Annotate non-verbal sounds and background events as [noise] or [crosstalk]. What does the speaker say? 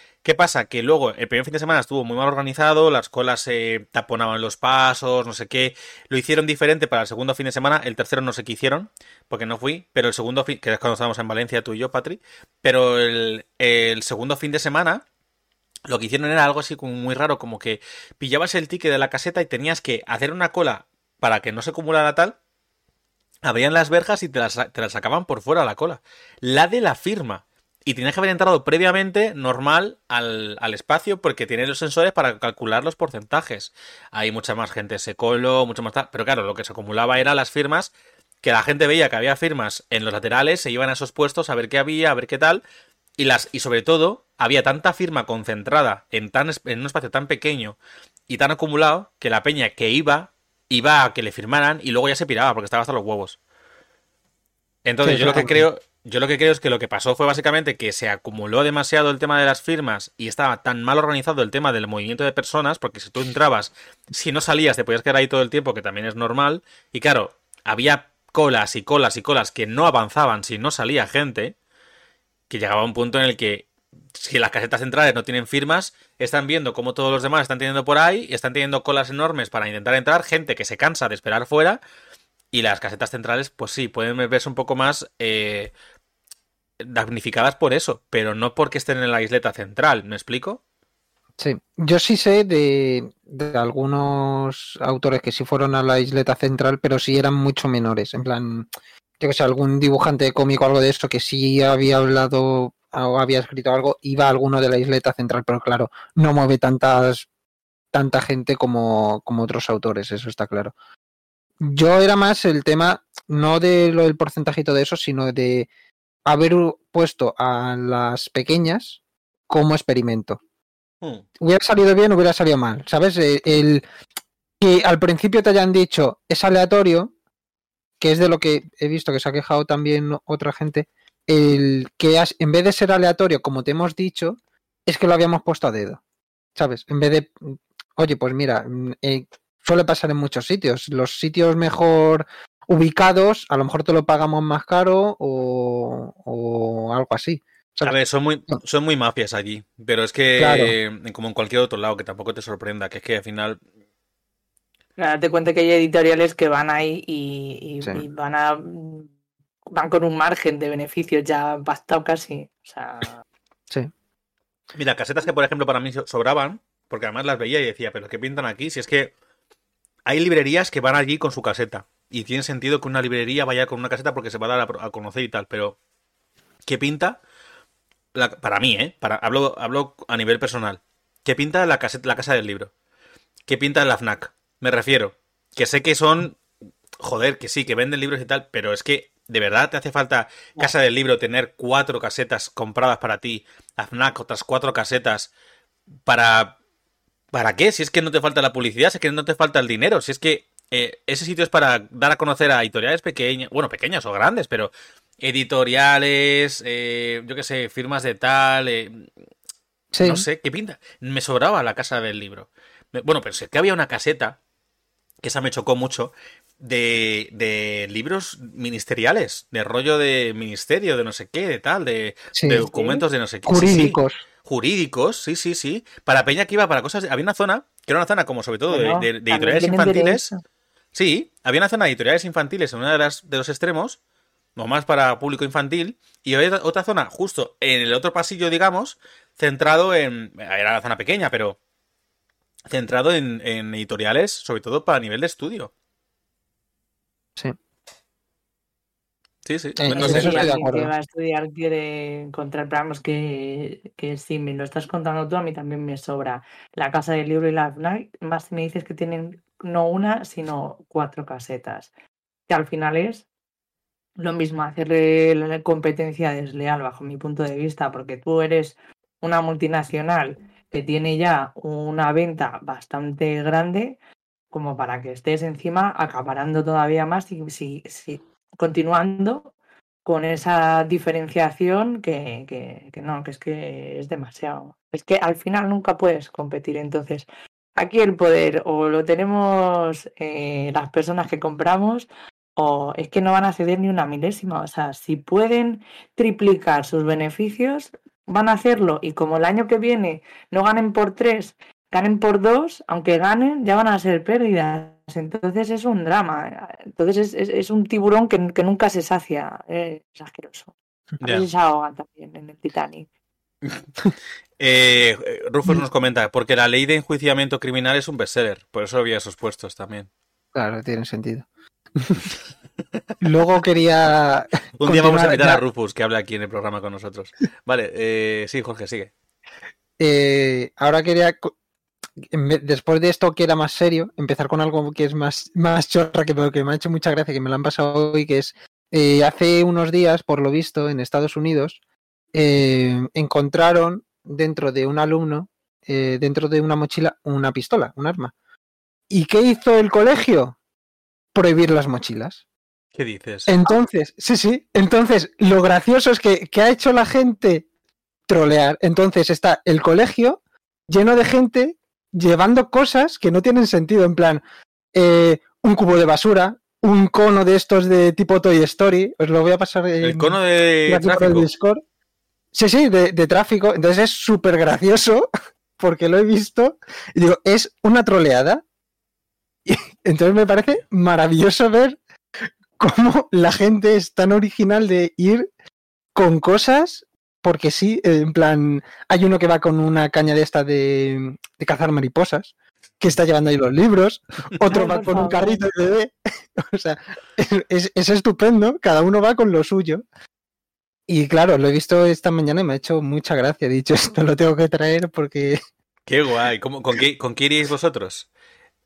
¿Qué pasa? Que luego el primer fin de semana estuvo muy mal organizado, las colas se taponaban los pasos, no sé qué. Lo hicieron diferente para el segundo fin de semana, el tercero no sé qué hicieron, porque no fui, pero el segundo fin, que es cuando estábamos en Valencia tú y yo, Patri, pero el, segundo fin de semana lo que hicieron era algo así como muy raro, como que pillabas el ticket de la caseta y tenías que hacer una cola para que no se acumulara tal, abrían las verjas y te las, te las sacaban por fuera la cola. La de la firma. Y tienes que haber entrado previamente normal al, espacio porque tiene los sensores para calcular los porcentajes. Hay mucha más gente se colo, mucho más tal. Pero claro, lo que se acumulaba era las firmas, que la gente veía que había firmas en los laterales, se iban a esos puestos a ver qué había, a ver qué tal. Y, las, y sobre todo, había tanta firma concentrada en, tan, en un espacio tan pequeño y tan acumulado que la peña que iba, iba a que le firmaran y luego ya se piraba porque estaba hasta los huevos. Entonces, yo lo que creo, yo lo que creo es que lo que pasó fue básicamente que se acumuló demasiado el tema de las firmas y estaba tan mal organizado el tema del movimiento de personas, porque si tú entrabas, si no salías, te podías quedar ahí todo el tiempo, que también es normal. Y claro, había colas y colas y colas que no avanzaban si no salía gente, que llegaba a un punto en el que si las casetas centrales no tienen firmas, están viendo cómo todos los demás están teniendo por ahí, y están teniendo colas enormes para intentar entrar, gente que se cansa de esperar fuera, y las casetas centrales, pues sí, pueden verse un poco más eh, damnificadas por eso, pero no porque estén en la isleta central, ¿me explico? Sí, yo sí sé de, algunos autores que sí fueron a la isleta central, pero sí eran mucho menores. En plan, yo que sé, algún dibujante cómico o algo de eso que sí había hablado o había escrito algo, iba a alguno de la isleta central, pero claro, no mueve tantas tanta gente como, como otros autores, eso está claro. yo era más el tema, no de lo del porcentajito de eso, sino de haber puesto a las pequeñas como experimento. Hmm. Hubiera salido bien, hubiera salido mal, ¿sabes? El, el que al principio te hayan dicho es aleatorio, que es de lo que he visto que se ha quejado también otra gente, el que has- en vez de ser aleatorio, como te hemos dicho, es que lo habíamos puesto a dedo, ¿sabes? En vez de, oye, pues mira, mm, eh, suele pasar en muchos sitios, los sitios mejor ubicados, a lo mejor te lo pagamos más caro o, o algo así. A ver, son muy, son muy mafias allí, pero es que, Claro. eh, como en cualquier otro lado, que tampoco te sorprenda, que es que al final Date cuenta que hay editoriales que van ahí y, y- Sí. y van a van con un margen de beneficios ya bastado casi. O sea, Sí. Mira, casetas que por ejemplo para mí so- sobraban, porque además las veía y decía, pero ¿qué pintan aquí? Si es que hay librerías que van allí con su caseta. Y tiene sentido que una librería vaya con una caseta porque se va a dar a, conocer y tal, pero ¿qué pinta? La- para mí, ¿eh? Hablo, hablo a nivel personal. ¿Qué pinta la, caseta, la casa del libro? ¿Qué pinta la FNAC? Me refiero. Que sé que son... Joder, que sí, que venden libros y tal, pero es que de verdad te hace falta casa del libro tener cuatro casetas compradas para ti, a FNAC otras cuatro casetas para... ¿Para qué? Si es que no te falta la publicidad, si es que no te falta el dinero, si es que eh, ese sitio es para dar a conocer a editoriales pequeñas, bueno, pequeñas o grandes, pero editoriales, eh, yo qué sé, firmas de tal, eh, Sí. no sé, ¿qué pinta? Me sobraba la casa del libro. Bueno, pero sé que había una caseta, que esa me chocó mucho, de, de libros ministeriales, de rollo de ministerio, de no sé qué, de tal, de, Sí. de documentos de no sé qué. Sí, sí. Jurídicos. Jurídicos, sí, sí, sí. Para Peña que iba para cosas. Había una zona, que era una zona como sobre todo de- bueno, de, de también editoriales infantiles. Sí, había una zona de editoriales infantiles en una de las de los extremos, no más para público infantil, y había otra zona justo en el otro pasillo, digamos, centrado en. Era la zona pequeña, pero. Centrado en, en editoriales, sobre todo para nivel de estudio. Sí. Sí, sí. Eh, no en sé. eso estoy de alguien acuerdo. que va a estudiar quiere encontrar, pero vamos, que, que si me lo estás contando tú, a mí también me sobra la casa del libro y la FNAC, más si me dices que tienen no una, sino cuatro casetas, que al final es lo mismo, hacerle la competencia desleal bajo mi punto de vista, porque tú eres una multinacional que tiene ya una venta bastante grande como para que estés encima acaparando todavía más y si, continuando con esa diferenciación que, que, que no, que es que es demasiado. Es que al final nunca puedes competir. Entonces, aquí el poder o lo tenemos eh, las personas que compramos o es que no van a ceder ni una milésima. O sea, si pueden triplicar sus beneficios, van a hacerlo. Y como el año que viene no ganen por tres, ganen por dos, aunque ganen, ya van a ser pérdidas. Entonces es un drama. Entonces es, es- es un tiburón que, que nunca se sacia. Es asqueroso. A veces se ahoga también en el Titanic. Eh, eh, Rufus nos comenta, porque la ley de enjuiciamiento criminal es un bestseller, por eso había esos puestos también. Claro, tiene sentido. [laughs] Luego quería. Un día vamos a invitar a. Rufus que hable aquí en el programa con nosotros. Vale, eh, sí, Jorge, sigue. eh, ahora quería. Después de esto que era más serio, empezar con algo que es más, más chorra, que, que me ha hecho mucha gracia, que me lo han pasado hoy, que es eh, hace unos días, por lo visto, en Estados Unidos, eh, encontraron dentro de un alumno, eh, dentro de una mochila, una pistola, un arma. ¿Y qué hizo el colegio? Prohibir las mochilas. ¿Qué dices? Entonces, sí, sí. Entonces, lo gracioso es que, que ha hecho la gente trolear. Entonces está el colegio lleno de gente llevando cosas que no tienen sentido. En plan, eh, un cubo de basura, un cono de estos de tipo Toy Story. Os lo voy a pasar en, El cono de por el. Discord. Sí, sí, de, de tráfico. Entonces es súper gracioso [laughs] porque lo he visto y digo, es una troleada. [laughs] Y entonces me parece maravilloso ver cómo la gente es tan original de ir con cosas, porque sí, en plan, hay uno que va con una caña de esta de, de cazar mariposas, que está llevando ahí los libros, [laughs] otro Ay, va con un carrito de bebé, o sea, es, es- es estupendo, cada uno va con lo suyo. Y claro, lo he visto esta mañana y me ha hecho mucha gracia. He dicho, [laughs] esto lo tengo que traer porque [laughs] Qué guay. ¿Cómo- con, qué, ¿Con qué iríais vosotros?